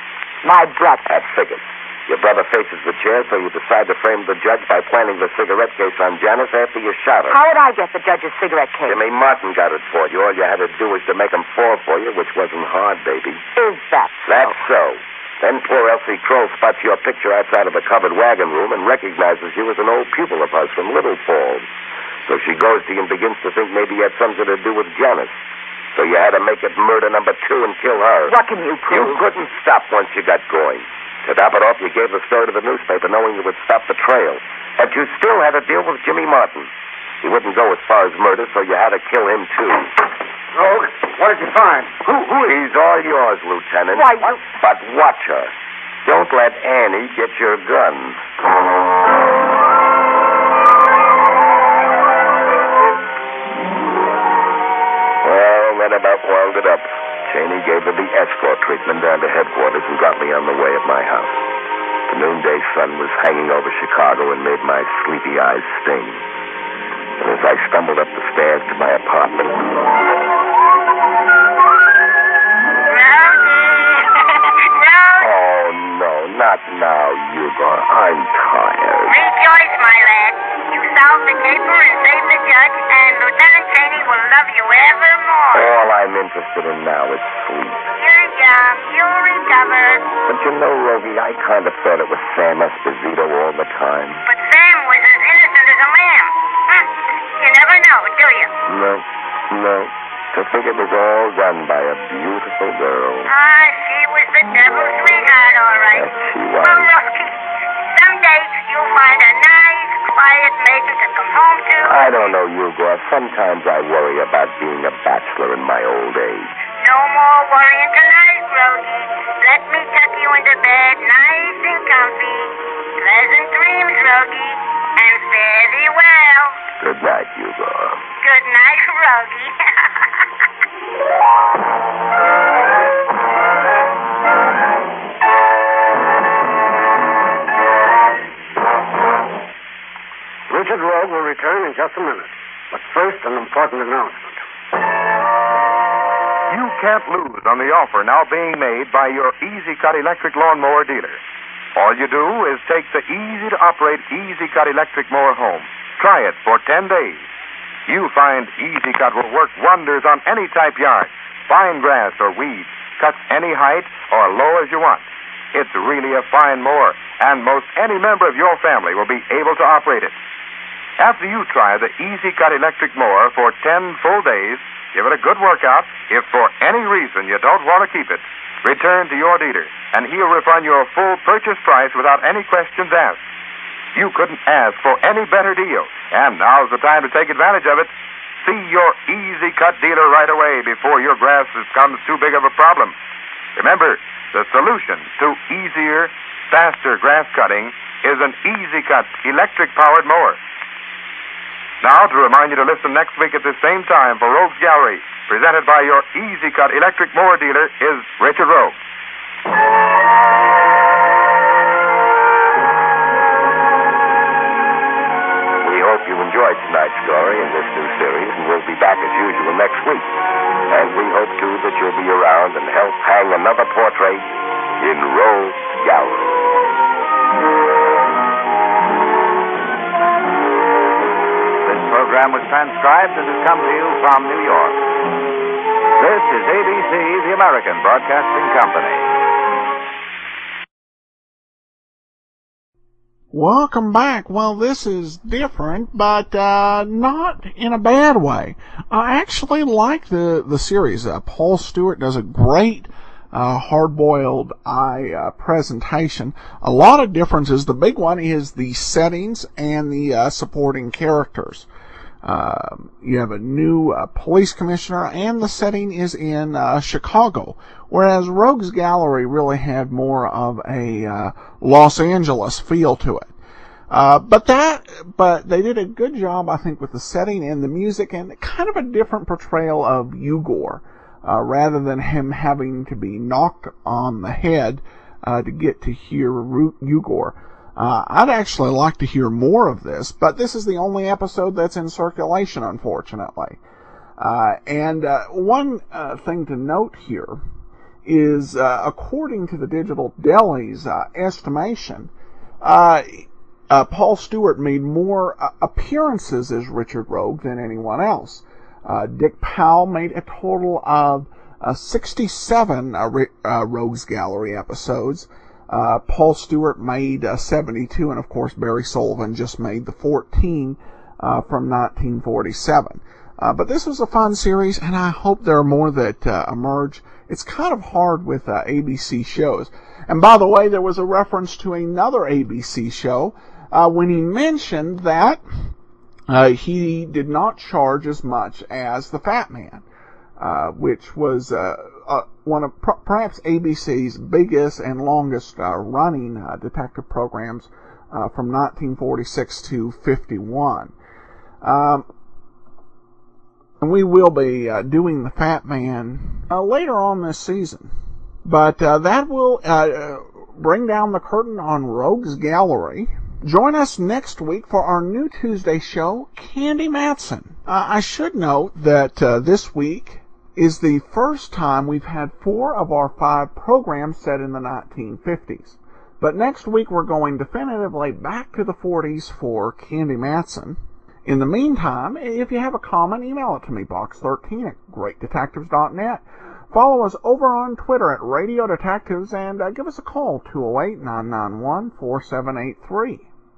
My brother. That figures. Your brother faces the chair, so you decide to frame the judge by planting the cigarette case on Janice after you shot her. How did I get the judge's cigarette case? Jimmy Martin got it for you. All you had to do was to make him fall for you, which wasn't hard, baby. Is that so? That's so. Then poor Elsie Kroll spots your picture outside of the covered wagon room and recognizes you as an old pupil of hers from Little Falls. So she goes to you and begins to think maybe you had something to do with Janice. So you had to make it murder number two and kill her. What can you prove? You couldn't stop once you got going. To top it off, you gave the story to the newspaper knowing you would stop the trail. But you still had to deal with Jimmy Martin. He wouldn't go as far as murder, so you had to kill him, too. Rogue, what did you find? Who, who is... He's all yours, Lieutenant. Why, you... But watch her. Don't let Annie get your gun. Well, that about wound it up. Cheney gave her the escort treatment down to headquarters and got me on the way at my house. The noonday sun was hanging over Chicago and made my sleepy eyes sting. And as I stumbled up the stairs to my apartment, oh no, not now, Hugo. I'm tired. Rejoice, my lad. You solved the caper and saved eh? In now is sleep. You're young. You'll recover. But you know, Rogie, I kind of thought it was Sam Esposito all the time. But Sam was as innocent as a lamb. Hm. You never know, do you? No, no. To think it was all done by a beautiful girl. Ah, she was the devil's sweetheart, all right. Yes, she was. Well, quiet places to come home to? I don't know, Hugo. Sometimes I worry about being a bachelor in my old age. No more worrying tonight, Rogie. Let me tuck you into bed nice and comfy. Pleasant dreams, Rogie, and fare thee well. Good night, Hugo. Good night, Rogie. Richard Rogue will return in just a minute. But first, an important announcement. You can't lose on the offer now being made by your Easy Cut electric lawnmower dealer. All you do is take the easy to operate Easy Cut electric mower home. Try it for 10 days. You find Easy Cut will work wonders on any type yard, fine grass or weeds, cuts any height or low as you want. It's really a fine mower, and most any member of your family will be able to operate it. After you try the Easy Cut electric mower for 10 full days, give it a good workout. If for any reason you don't want to keep it, return to your dealer, and he'll refund your full purchase price without any questions asked. You couldn't ask for any better deal, and now's the time to take advantage of it. See your Easy Cut dealer right away before your grass becomes too big of a problem. Remember, the solution to easier, faster grass cutting is an Easy Cut electric powered mower. Now, to remind you to listen next week at the same time for Rogue's Gallery, presented by your Easy Cut electric mower dealer, is Richard Rogue. Transcribed and has come to you from New York. This is ABC, the American Broadcasting Company. Welcome back. Well, this is different, but uh, not in a bad way. I actually like the the series. Uh, Paul Stewart does a great uh, hard-boiled eye uh, presentation. A lot of differences. The big one is the settings and the uh, supporting characters. Uh, you have a new uh, police commissioner, and the setting is in uh, Chicago, whereas Rogue's Gallery really had more of a uh, Los Angeles feel to it. Uh, but that, but they did a good job, I think, with the setting and the music, and kind of a different portrayal of Eugor, uh, rather than him having to be knocked on the head to get to hear Eugor. Uh, I'd actually like to hear more of this, but this is the only episode that's in circulation, unfortunately. Uh, and uh, one uh, thing to note here is, uh, according to the Digital Deli's uh, estimation, Paul Stewart made more appearances as Richard Rogue than anyone else. Dick Powell made a total of 67 Rogues Gallery episodes. Uh, Paul Stewart made uh, 72, and of course Barry Sullivan just made the 14 uh, from 1947. Uh, but this was a fun series, and I hope there are more that uh, emerge. It's kind of hard with uh, ABC shows. And by the way, there was a reference to another ABC show when he mentioned that he did not charge as much as the Fat Man. Which was uh, uh, one of pr- perhaps ABC's biggest and longest running detective programs from 1946 to 51. Um, and we will be doing the Fat Man later on this season. But that will bring down the curtain on Rogue's Gallery. Join us next week for our new Tuesday show, Candy Matson. Uh, I should note that uh, this week is the first time we've had four of our five programs set in the 1950s. But next week we're going definitively back to the 40s for Candy Matson. In the meantime, if you have a comment, email it to me, box13 at greatdetectives.net. Follow us over on Twitter at Radio Detectives and uh, give us a call, 208-991-4783.